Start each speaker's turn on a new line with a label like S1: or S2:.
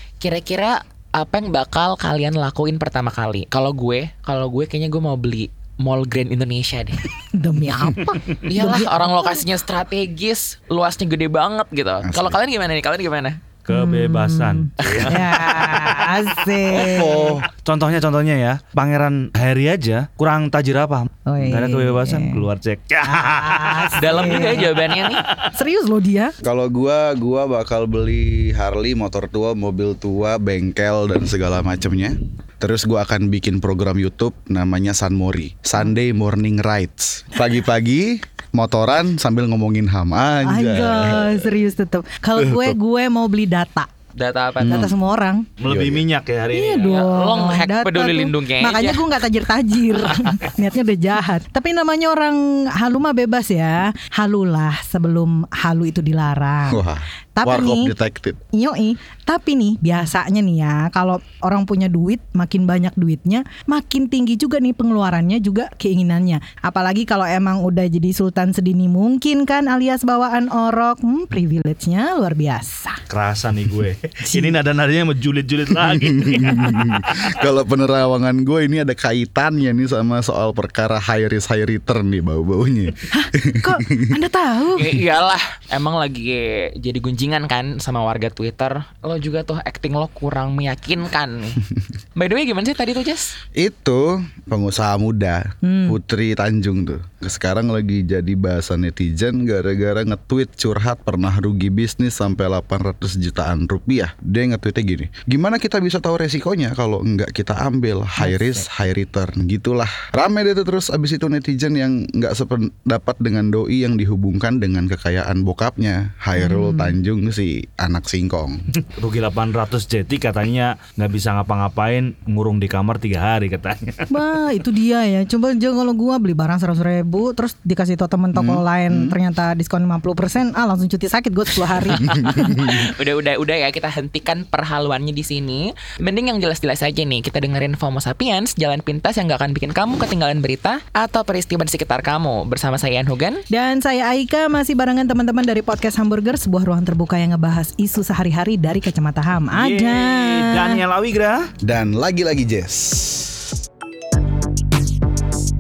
S1: kira-kira apa yang bakal kalian lakuin pertama kali? Kalau gue, kalau gue kayaknya gue mau beli Mall Grand Indonesia deh.
S2: Demi apa?
S1: Iyalah orang lokasinya strategis, luasnya gede banget gitu. Kalau kalian gimana nih? Kalian gimana?
S3: Kebebasan.
S2: ya, asik.
S4: Oh,
S3: Contohnya contohnya ya, Pangeran Harry aja kurang tajir apa?
S2: Oh,
S3: Gak ada
S2: iya.
S3: kebebasan keluar cek.
S2: Asik.
S1: Dalam juga ya jawabannya nih.
S2: Serius loh dia.
S4: kalau gua gua bakal beli Harley, motor tua, mobil tua, bengkel dan segala macamnya. Terus gua akan bikin program YouTube namanya San Mori, Sunday Morning Rides. Pagi-pagi motoran sambil ngomongin ham aja.
S2: Serius tetep. Kalau gue gue mau beli data.
S1: Data apa?
S2: Data semua orang.
S3: Melebihi minyak ya hari
S2: Iya
S3: ini.
S2: dong.
S1: lo nge-hack
S2: data
S1: peduli
S2: tuh.
S1: aja.
S2: Makanya gue nggak tajir-tajir. Niatnya udah jahat. Tapi namanya orang halu mah bebas ya. Halulah sebelum halu itu dilarang.
S4: Wah,
S2: Tapi
S4: Warkop
S2: nih-
S4: Detective.
S2: Yoi, tapi nih biasanya nih ya kalau orang punya duit makin banyak duitnya makin tinggi juga nih pengeluarannya juga keinginannya. Apalagi kalau emang udah jadi sultan sedini mungkin kan alias bawaan orok, hmm, privilege-nya luar biasa.
S3: Kerasa nih gue. ini nada-nadanya mau julid-julid lagi.
S4: Kalau penerawangan gue ini ada kaitannya nih sama soal perkara high risk high return nih bau-baunya.
S2: Kok Anda tahu?
S1: Ya iyalah, emang lagi jadi gunjingan kan sama warga Twitter. Lo juga tuh acting lo kurang meyakinkan nih. By the way gimana sih tadi tuh Jess?
S4: Itu pengusaha muda Putri Tanjung tuh. Sekarang lagi jadi bahasa netizen gara-gara nge-tweet curhat pernah rugi bisnis sampai 800 jutaan rupiah. Dia nge-tweetnya gini, gimana kita bisa tahu resikonya kalau nggak kita ambil high risk high return gitulah. Rame deh tuh terus abis itu netizen yang nggak sependapat dengan doi yang dihubungkan dengan kekayaan bokapnya Hairul Tanjung si anak singkong.
S3: Rugi 800 jeti katanya nggak bisa ngapa-ngapain ngurung di kamar tiga hari katanya.
S2: Bah, itu dia ya. Coba aja kalau gua beli barang 100 ribu terus dikasih tau temen toko lain ternyata diskon 50% ah langsung cuti sakit gue 10 hari.
S1: Udah udah udah ya kita hentikan perhaluannya di sini. Mending yang jelas-jelas aja nih kita dengerin FOMO Sapiens, jalan pintas yang gak akan bikin kamu ketinggalan berita atau peristiwa di sekitar kamu. Bersama saya Ian Hogan.
S2: Dan saya Aika masih barengan teman-teman dari podcast Hamburger, sebuah ruang terbuka yang ngebahas isu sehari-hari dari kacamata ham. Ada.
S3: Daniel Awigra.
S4: Dan lagi-lagi Jess.